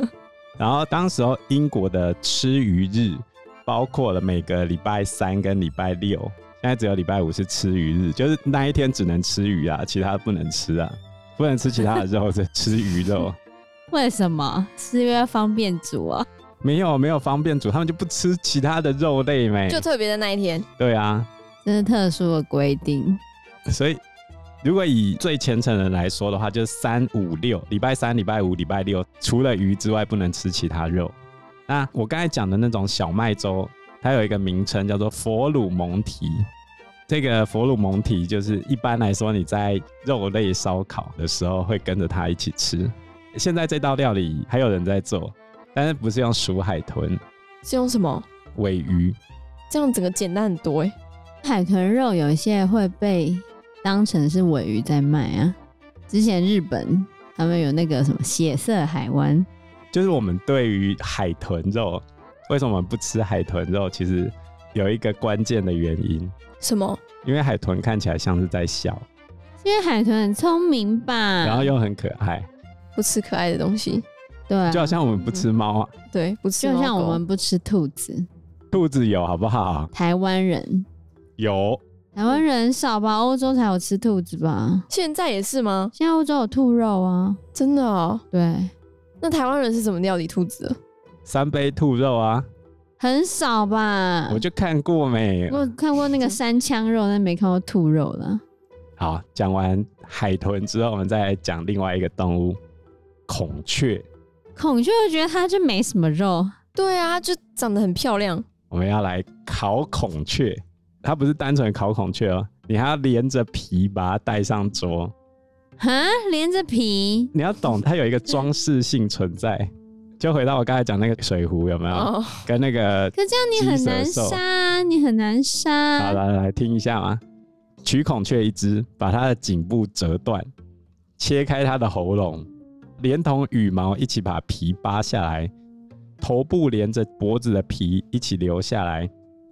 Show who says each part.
Speaker 1: 然后当时候英国的吃鱼日，包括了每个礼拜三跟礼拜六，现在只有礼拜五是吃鱼日，就是那一天只能吃鱼啊，其他不能吃啊，不能吃其他的肉，只吃鱼肉。
Speaker 2: 为什么？是因为要方便煮哦。
Speaker 1: 没有没有方便煮，他们就不吃其他的肉类没
Speaker 3: 就。特别的那一天，
Speaker 1: 对啊，
Speaker 2: 这是特殊的规定。
Speaker 1: 所以如果以最虔诚的人来说的话，就是三五六，礼拜三、礼拜五、礼拜六，除了鱼之外不能吃其他肉。那我刚才讲的那种小麦粥，它有一个名称叫做佛鲁蒙提。这个佛鲁蒙提就是一般来说你在肉类烧烤的时候会跟着它一起吃。现在这道料理还有人在做，但是不是用鼠海豚、
Speaker 3: 是用什么？
Speaker 1: 尾鱼，
Speaker 3: 这样整个简单很多哎、
Speaker 2: 海豚肉有一些会被当成是尾鱼在卖啊。之前日本他们有那个什么血色海湾，
Speaker 1: 就是我们对于海豚肉，为什么我们不吃海豚肉？其实有一个关键的原因，
Speaker 3: 什么？
Speaker 1: 因为海豚看起来像是在笑，
Speaker 2: 因为海豚很聪明吧？
Speaker 1: 然后又很可爱，
Speaker 3: 不吃可爱的东西，
Speaker 2: 对啊、
Speaker 1: 就好像我们不吃猫啊，
Speaker 3: 对，不吃猫
Speaker 2: 就
Speaker 3: 狗。
Speaker 2: 像我们不吃兔子，
Speaker 1: 兔子有好不好？
Speaker 2: 台湾人
Speaker 1: 有，
Speaker 2: 台湾人很少吧？欧洲才有吃兔子吧？
Speaker 3: 现在也是吗？
Speaker 2: 现在欧洲有兔肉啊，
Speaker 3: 真的哦。
Speaker 2: 对，
Speaker 3: 那台湾人是怎么料理兔子的？
Speaker 1: 三杯兔肉啊，
Speaker 2: 很少吧？
Speaker 1: 我就看过没。
Speaker 2: 我看过那个三枪肉，但没看过兔肉了。
Speaker 1: 好，讲完海豚之后，我们再来讲另外一个动物，孔雀。
Speaker 2: 孔雀，我觉得它就没什么肉，
Speaker 3: 对啊，就长得很漂亮。
Speaker 1: 我们要来烤孔雀，它不是单纯烤孔雀哦，你还要连着皮把它带上桌。
Speaker 2: 哈，连着皮，
Speaker 1: 你要懂，它有一个装饰性存在。就回到我刚才讲那个水壶有没有？
Speaker 3: 哦，
Speaker 1: 跟那个
Speaker 2: 可这样你很难
Speaker 1: 鸡舌兽
Speaker 2: 杀，你很难
Speaker 1: 好
Speaker 2: 杀。
Speaker 1: 来来听一下嘛，取孔雀一只，把它的颈部折断，切开它的喉咙，连同羽毛一起把皮扒下来，头部连着脖子的皮一起留下来，